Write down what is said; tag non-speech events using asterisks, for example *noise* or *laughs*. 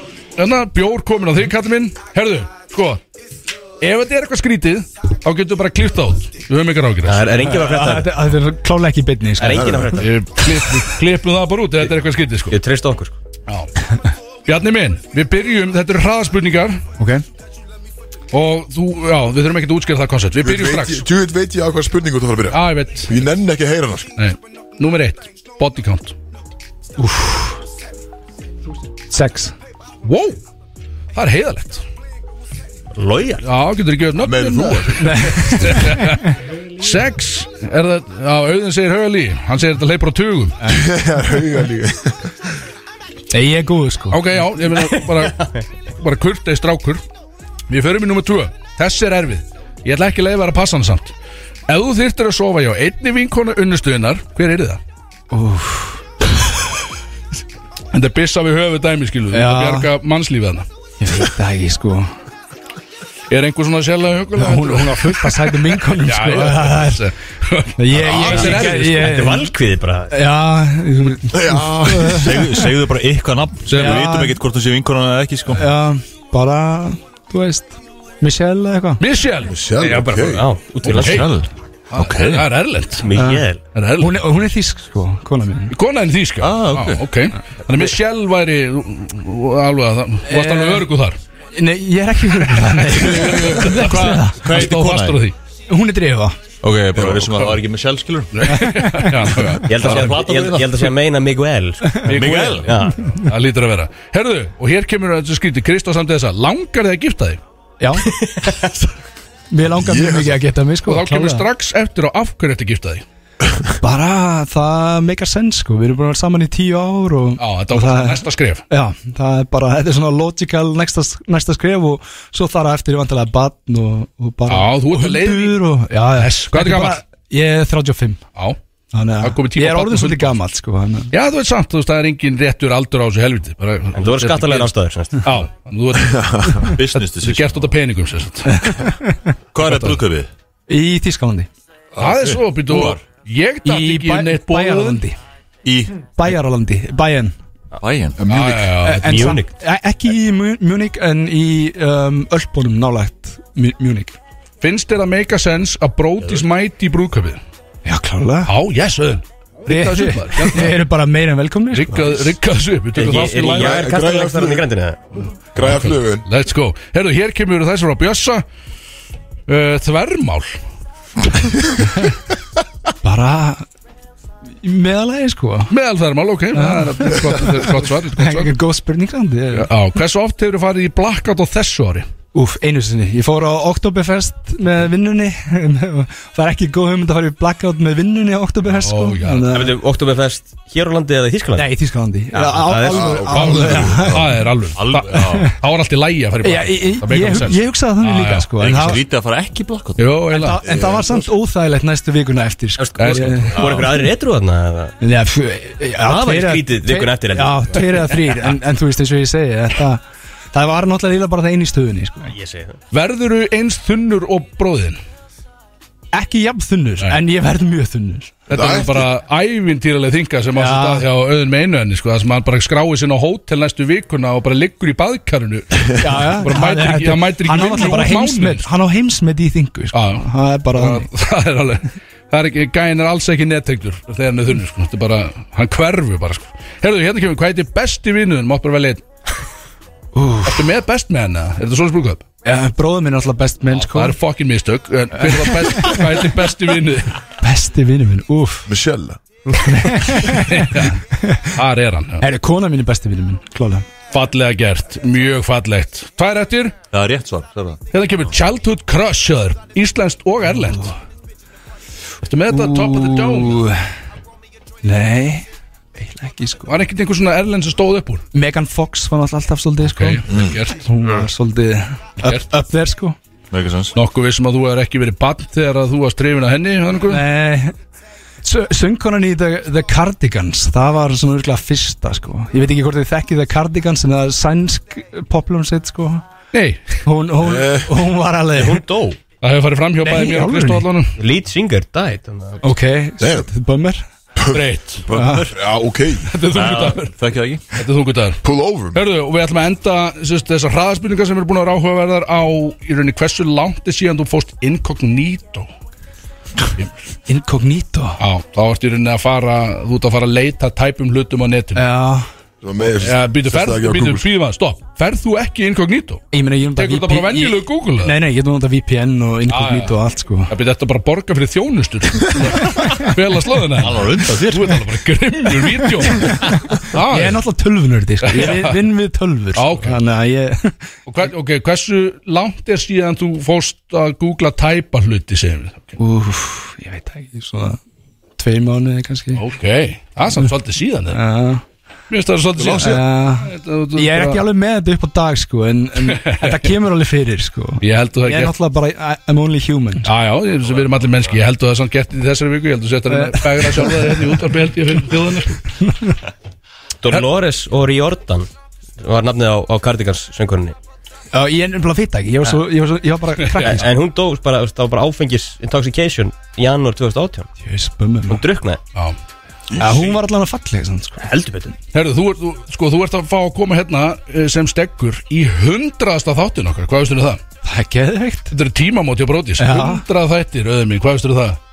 Þannig að bjór komin á þig, kallið minn Herðu, sko Ef þetta er eitthvað skrítið, þá getur við bara klippt það út Við höfum ykkar ágjur það er, er enginn að frétta Þetta þetta er klálega ekki í beinni Það sko. er enginn að frétta Klippum það bara út ef þetta er eitthvað skrítið, sko Ég treyst okkur sko. Já. Bjarni minn, við byrjum, þetta eru hraðaspurningar Ok Og þú, já, við þurfum ekkert að útskýra það koncept Við byrjum strax Tjúið veit ég á hvað spurningu þú þarf að byrja Já, ég veit, Ég nenni ekki að heyra hana sko. nei, númer eitt Body count Sex Wow, það er heiðalegt Lója Já, getur ekki verið Meira en nöfnum þú *laughs* Sex, er það, já, auðvitað segir högalí Hann segir þetta hleypur á *laughs* tugum Það er hauga líka Nei, ég er góð sko Ok, já, ég meina *laughs* bara, bara kurteið strákur Við förum í nummer 2 Þessi er erfið Ég ætla ekki að leiða þér að passa hann samt Ef þú þyrftir að sofa hjá einni vinkonu unnustuðinnar Hver er það? Úff En það bissa við höfu dæmi skilu Já. Þú ert að bjarga mannslífið hana Ég veit það ekki sko Er einhver svona sérlega högulega? Hún, hún á fullt að sæta minkonum Já, sko já, Það er- já, Ég, ég, Ah, ég, ég, þetta er erfitt, sko. Þetta er ég valkviði bara Já, Já Segðu, segðu bara eitthvað nafn Segðu Við bara- vitum ekkert hvort þú sé vinkonan eða ekki sko já, bara, þú veist Michelle eða eitthvað Michelle Michelle, Já, bara- ok. Já, út við landsins Sjálf Ok Það er erlend Mikið Það er erlend Hún er, hún er þísk sko, kona mín Konaðin þýska Ah, ok. ah, okay. Þannig að Michelle væri alveg að það Þú varst Eh. alveg örgu þar Nei, ég er ekki *laughs* Hvað? Hvað Það heitir stóð konan fastur á þín? því Hún er drifa Ok, ég er bara vissum að það var ekki með sjálfskilur *laughs* Já, já. Ég held að sé Það er platan að- ég held- við ég held að sé að meina Miguel sko. Miguel Já Það lítur að vera Herðu, og hér kemur þetta skríti Kristó samt þess að langar þið að gifta þig Já Mér langar mjög mikið að geta mig sko Og þá kemur klárlega. strax eftir á af hverju þetta gifta þig Bara það meikar sens sko Við erum búin að vera saman í tíu ár og, Já, þetta og var það, næsta skref Já, það er bara Þetta er svona logical næsta, næsta skref Og svo þar á eftir ég vantilega badn og, og bara Já, þú ert og að leið- hundur og, Já, já Yes, hvað ertu Þetta gamall? bara- Ég er 35 Já, Þannig Það er komið að ég tími á er barn og orðin hund. svolítið gamall sko þannig að- já þú veit samt, þú veist, það er engin réttur aldur á þessu helviti bara, En þú eru skattalega ástæður sem sagt. Já, þú ert *laughs* Business þú ert decision gert út af peningum sem sagt. Hvað er brúðkaupið? Í Þískalandi Það er svo, býttu Ég dætt Í ekki bæ- neitt bóðun Bæjaralandi Í Bæjaralandi, bæinn Bæin Mjúlik En samt- Munich. e- Ekki í Mu- Munich en í um, Ölpunum nálægt Mu- Munich Finnst þér að make a sense að brótis mæti í brúðköpið? Já, klárlega Já, yes, öðun Riggaðu þessu upp, maður. Við erum bara meira en sko. velkomni Riggaðu riggaðu þessu upp, við Er tökum ég- þátt í er live ég er kastalega ástæður í grændinu Græða flugun Let's go Herðu, hér kemur þessi frá Bjössa uh, *laughs* Þvermál Bara meðalagi sko Meðal þvermál, ok Það er gott- gott *laughs* gott svar gott svar. Góð spurning samt ég- Já, Hversu oft hefur farið í blackout á þessu ári? Úf, einu sinni Ég fór á Oktoberfest með vinnunni *laughs* Það er ekki góð hugmynd að fara í blackout með vinnunni á Oktoberfest sko Ó, já. Þannig að- Það veitum, Oktoberfest hér á landi eða í Þískaland Nei, í Þískalandi það er- Það er alveg Alveg, Það já. *laughs* það var allt í lægi að fara í Ég, blackout ég, Það ég, meikar alveg ég, sens. ég hugsaði þannig Já, líka já. Er sko en ekki það- skrítið að fara ekki í sko. blakkotta? Jó, eiginlega En það var samt óþægilegt næstu vikuna eftir sko. Voru voru einhver aðrir etru þarna? eða? Nei, f- já, Það var tveir eða- skrítið vikuna eftir, heldur. Já, tveir eða þrýr *laughs* en, en þú veist eins og ég segi þetta, Það var náttúrulega eiginlega bara það einu í stöðunni sko. Ég segi það Verðuru eins þunnur og bróðin Ekki jafn þunnur, en ég verð mjög þunnur Þetta Það er er bara ævintýraleg þinga sem að Já. stað hjá auðun með einu henni sko, það sem hann bara skráið sinna á hótel næstu vikuna og bara liggur í *laughs* baðkarinu Já, já Bara hann- mætir ekki- þetta- hann mætir ekki Hann á vinnu náttúrulega bara út mánuð, heimsmet sko. Hann á heimsmet í þingu sko. Já, já. Það er bara það, *laughs* það er alveg það er ekki, gæin er alls ekki nettektur þegar hann er þunni, sko, þetta er bara hann hverfu bara, sko, herðu, hérna kemur hvað heitir besti vinnuðin, mátt bara velja einn Ertu með best með henni, er þetta svona sprúkað? ja, Bróður minn er alltaf best menn sko. Það er fokkin mistök, en hver er það best hvað heitir besti *laughs* vinnuðin? Besti vinnu minn, úf Michelle *laughs* Þar er hann, já. Er kona mín er besti vinnu minn, klálega fallega gert, mjög fallegt Tvær eftir, Það er rétt svar sagði það. hérna kemur Childhood Crush, sjáður, íslenskt og erlend Ertu með þetta top of the dome? Ú, Nei Eiginlega ekki sko Var ekkert einhver svona erlend sem stóð upp úr? Megan Fox var náttúrulega alltaf svolítið sko Ok, mm. gert Hún var svolítið upp, Gert. upp þér sko Mega sens Nokkuð vissum að þú hefur ekki verið bann þegar að þú varst drefin að henni þannig að- Nei Eh, Sö- Söngkonan í The, The Cardigans Það var svona örgulega fyrsta sko Ég veit ekki hvort þið þekkið The Cardigans En það er sænsk poplum sitt sko Nei, Hún, hún, Eh. hún var alveg Eh. Hún dó það hefur farið fram hjá bæði Nei, mér og alveg Kristó nei. allanum Lead singer died þannig að- Ok, shit, bummer Breytt, Ah. Já, ok, þetta er Eh, þungu dagur Þekki það ekki Þetta er þungu dagur pull over Hörðu, og við ætlum að enda sérst, þessar hraðaspurningar sem eru búin að vera áhugaverðar á í rauninni hversu langt er síðan þú fóst incognito Incognito Já, þá ertu í rauninni að fara þú ert að fara að leita tæpum hlutum á netinu Já, Svo með- Já, býtu, Sest það ferð, ekki á býtu, Google. býtu, stopp Ferð þú ekki incognito? ég meina ég er Tekur þetta VP bara venjulegu Google eða? Nei, nei, ég er nú VPN og Ah, Incognito já. og allt sko Það byrja þetta bara að borga fyrir *laughs* þjónustur Fel að slóðina Það var undan þér Þú ert alveg bara grimmur vídjó Ég er náttúrulega tölvunördi sko Ég Já. vin- vinn við tölvur sko. Ah, Ok. Þannig að ég náttúrulega Ok, hversu langt er síðan þú fórst að googla tæpa hluti sem við Ok, Úf, ég veit það ekki Svona Tvei mánuði kannski okay. það er samt svolítið síðan þeir Já, Mér finnst það svolítið síðan já Þetta- þetta- Ég er ekki alveg með þetta upp á dag sko En, *laughs* en þetta kemur alveg fyrir sko Ég Ég held þú það er ekki náttúrulega bara I- I'm only human Já, já, ég- við erum allir mennski, ég held þú það samt gert í þessari viku, ég held þú setja hann að begra sjálfa þér hérna í útvarpi held ég fyrir þjóðanar Dolores og Riordan var nafnið á, á Cardigans söngurinn Já, ég er nefnilega fýtt ekki Ég var, svo, ég var, svo, ég var *laughs* bara en, krakki Eh. en hún dó bara, þú veist, það var bara áfengis intoxication í janúar 2018 Ég veist, bummer hún druknaði Já, Já, *laughs* hún var allavega falleg samt, sko. heldur betur herru, þú, ert- þú, sko, þú ert að fá að koma hérna eh, sem steggur í hundraðasta þáttin okkar, hvað veistu um það? Það er geðveikt Þetta eru tímamóti á brótis, Já. hundrað þættir, auðvitað mín, hvað veistu um það?